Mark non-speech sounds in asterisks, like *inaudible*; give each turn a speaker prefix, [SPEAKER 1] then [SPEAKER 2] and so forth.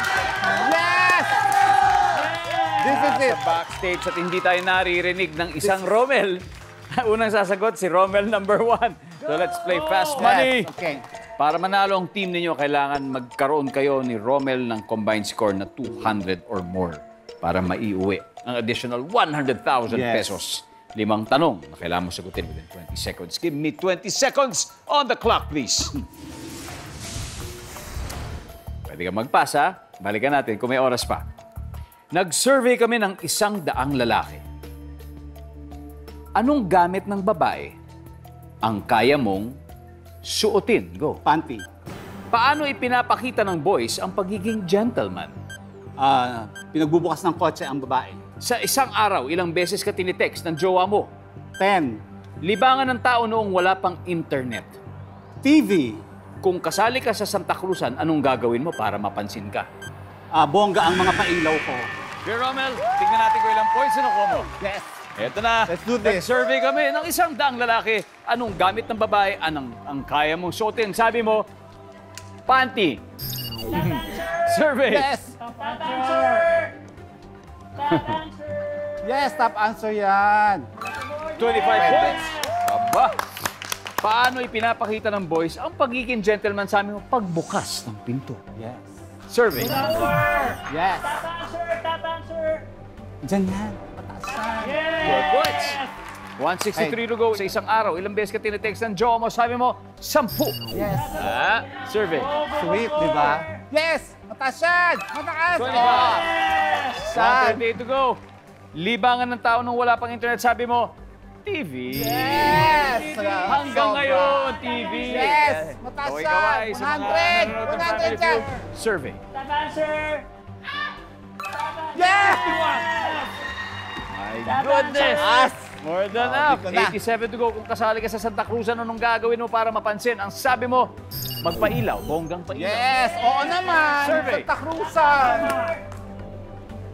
[SPEAKER 1] Yes! This is it.
[SPEAKER 2] sa backstage at hindi tayo naririnig ng isang Rommel. *laughs* Unang sasagot si Rommel number one. So let's play Fast Money.
[SPEAKER 1] Yes, okay.
[SPEAKER 2] Para manalo ang team ninyo, kailangan magkaroon kayo ni Rommel ng combined score na 200 or more para maiuwi ang additional 100,000
[SPEAKER 1] Yes.
[SPEAKER 2] pesos. Limang tanong na kailangan mo sagutin within 20 seconds. Give me 20 seconds on the clock, please. *laughs* Pwede ka magpasa. Balikan natin kung may oras pa. Nag-survey kami ng isang daang lalaki. Anong gamit ng babae ang kaya mong suotin? Go.
[SPEAKER 1] Panty.
[SPEAKER 2] Paano ipinapakita ng boys ang pagiging gentleman?
[SPEAKER 1] Ah, pinagbubukas ng kotse ang babae.
[SPEAKER 2] Sa isang araw, ilang beses ka tinitext ng jowa mo?
[SPEAKER 1] Ten.
[SPEAKER 2] Libangan ng tao noong wala pang internet.
[SPEAKER 1] TV.
[SPEAKER 2] Kung kasali ka sa Santa Cruzan, anong gagawin mo para mapansin ka?
[SPEAKER 1] Ah, bongga ang mga pailaw ko.
[SPEAKER 2] Kuya Romel, tignan natin kung ilang points na mo.
[SPEAKER 1] Yes.
[SPEAKER 2] Eto na.
[SPEAKER 1] Let's do this.
[SPEAKER 2] Nag-survey kami ng isang daang lalaki. Anong gamit ng babae? Anong ang kaya mong suotin? Sabi mo, panty. Survey.
[SPEAKER 1] Yes. Yes, top answer yan.
[SPEAKER 2] 25 points. Aba. Paano ipinapakita ng boys ang pagiging gentleman sa amin mo pagbukas ng pinto?
[SPEAKER 1] Yes.
[SPEAKER 2] Survey.
[SPEAKER 1] Yes.
[SPEAKER 3] Answer! Top answer!
[SPEAKER 1] Diyan yan. Pataasan.
[SPEAKER 2] 12 points. 163 to go sa isang araw. Ilang beses ka tinetext ng jowa mo? Sabi mo, 10.
[SPEAKER 1] Yes.
[SPEAKER 2] Ah, survey.
[SPEAKER 1] Sweet, di ba? Yes. Mataas yan. Mataas.
[SPEAKER 2] 25.
[SPEAKER 1] Oh. Saan?
[SPEAKER 2] 138 to go. Libangan ng tao nung wala pang internet. Sabi mo, TV.
[SPEAKER 1] Yes.
[SPEAKER 2] Hanggang
[SPEAKER 1] Sobra.
[SPEAKER 2] ngayon, TV.
[SPEAKER 1] Yes. Mataas yan.
[SPEAKER 2] sa mga
[SPEAKER 1] 100.
[SPEAKER 2] nanonood ng
[SPEAKER 1] 100
[SPEAKER 2] Family
[SPEAKER 1] yan.
[SPEAKER 2] Feud. Survey.
[SPEAKER 3] Top answer!
[SPEAKER 1] Yes.
[SPEAKER 2] My
[SPEAKER 3] Top
[SPEAKER 2] goodness.
[SPEAKER 1] Taas.
[SPEAKER 2] More than
[SPEAKER 1] Oh,
[SPEAKER 2] enough.
[SPEAKER 1] na.
[SPEAKER 2] 87 to go. Kung kasali ka sa Santa Cruz, ano nung gagawin mo para mapansin? Ang sabi mo, magpailaw. Bonggang pailaw.
[SPEAKER 1] Yes. Oo naman.
[SPEAKER 2] Survey.
[SPEAKER 1] Santa Cruzan.